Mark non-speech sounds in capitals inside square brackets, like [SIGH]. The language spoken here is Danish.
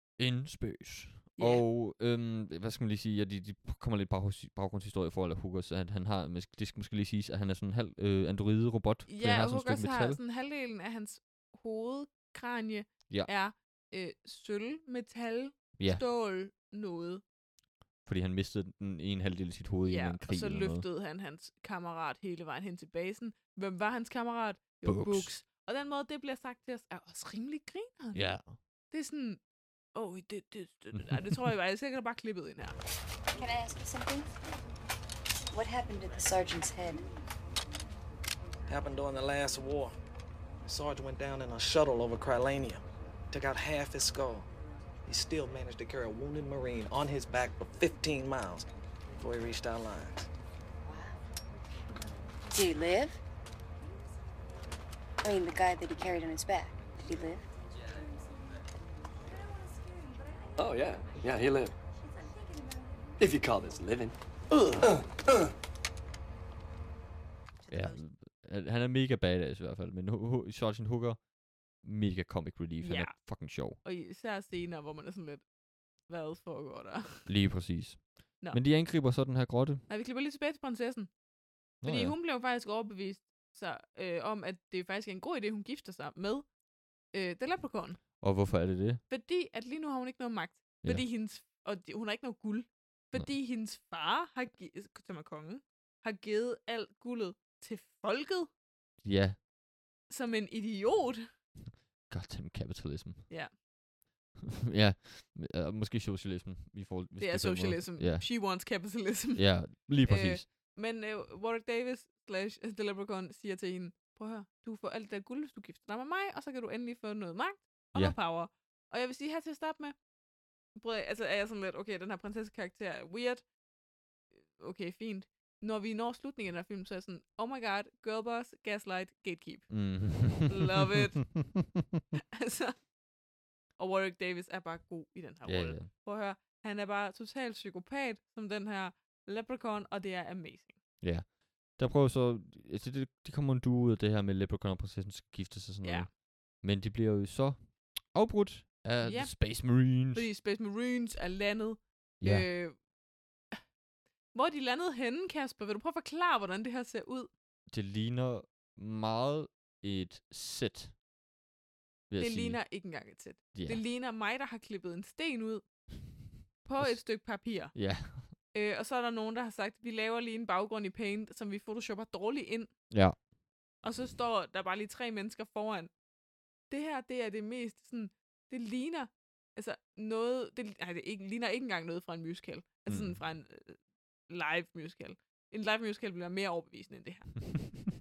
In space. Ja. Og, øhm, hvad skal man lige sige, ja, de, de kommer lidt baggrunds- baggrundshistorie for, eller Huggers, at han har, men det skal måske lige siges, at han er sådan en halv øh, androide-robot, fordi han Ja, har og sådan et Huggers stykke har metal. sådan halvdelen af hans hovedkranje Ja. er øh, sølv, metal, Ja. stål, noget. Fordi han mistede den ene halvdel af sit hoved i en eller Ja, anden og krig så eller noget. løftede han hans kammerat hele vejen hen til basen. Hvem var hans kammerat? Det var Buks. Buks. Og den måde, det bliver sagt til os, er også rimelig griner. Ja. Det er sådan, åh, oh, det, det, det, [LAUGHS] det, ej, det tror jeg bare, jeg sikkert bare klippet ind her. Can I ask you something? What happened to the sergeant's head? Happened during the last war. The sergeant went down in a shuttle over Krylania, took out half his skull. He still managed to carry a wounded Marine on his back for 15 miles before he reached our lines. Did he live? I mean, the guy that he carried on his back. Did he live? Oh yeah, yeah, he lived. If you call this living. ja. Øh, Han er mega badass i hvert fald, men Hu- Hu- Sergeant Hooker, mega comic relief. Han Ja. er fucking sjov. Og især scener, hvor man er sådan lidt, hvad foregår der? Lige præcis. Nå. Men de angriber så den her grotte. Nå, Nej, vi klipper lige tilbage til prinsessen. Fordi ja. hun blev faktisk overbevist så, øh, om, at det faktisk er en god idé, hun gifter sig med øh, The Leprechaun. Og hvorfor er det det? Fordi at lige nu har hun ikke noget magt. Ja. Fordi hendes, og de- hun har ikke noget guld. Fordi Nej. hendes far, har, gi- som er kongen, har givet alt guldet til folket Ja, som en idiot. goddamn capitalism. Ja. [LAUGHS] ja, øh, måske socialism. I forhold, hvis Det er på den måde. socialism. Ja, She wants capitalism. ja lige præcis. Men øh, Warwick Davis slash The Leprechaun siger til hende, prøv at høre, du får alt det der guld, hvis du gifter dig med mig, og så kan du endelig få noget magt og Ja. noget power. Og jeg vil sige her til at starte med, prøv, at- altså er jeg sådan lidt, okay, den her prinsessekarakter er weird. Øh, Okay, fint. Når vi når slutningen af den her film, så er jeg sådan, oh my god, girlboss, gaslight, gatekeep. [LAUGHS] Mm. Love it. altså, og Warwick Davis er bare god i den her [LAUGHS] ja, rolle. ja. Prøv at høre, han er bare totalt psykopat, som den her leprechaun, og det er amazing. Der prøver så... Altså, det, det kommer en duo ud af det her med at Leprechaun og prinsessen skal gifte sig og sådan Ja. noget. Men de bliver jo så afbrudt af Ja. ja. Space Marines. Fordi Space Marines er landet. Ja. Øh, hvor er de landet henne, Kasper? Vil du prøve at forklare, hvordan det her ser ud? Det ligner meget et sæt. vil jeg Det sige. ligner ikke engang et sæt. Ja. Det ligner mig, der har klippet en sten ud på et stykke papir. [LAUGHS] Ja. Øh, og så er der nogen, der har sagt, vi laver lige en baggrund i Paint, som vi photoshopper dårligt ind. Ja. Og så står der bare lige tre mennesker foran. Det her, det er det mest sådan, det ligner altså noget, det, nej, det ikke, ligner ikke engang noget fra en musical. Altså mm. sådan Mm. fra en øh, live musical. En live musical bliver mere overbevisende end det her. [LAUGHS]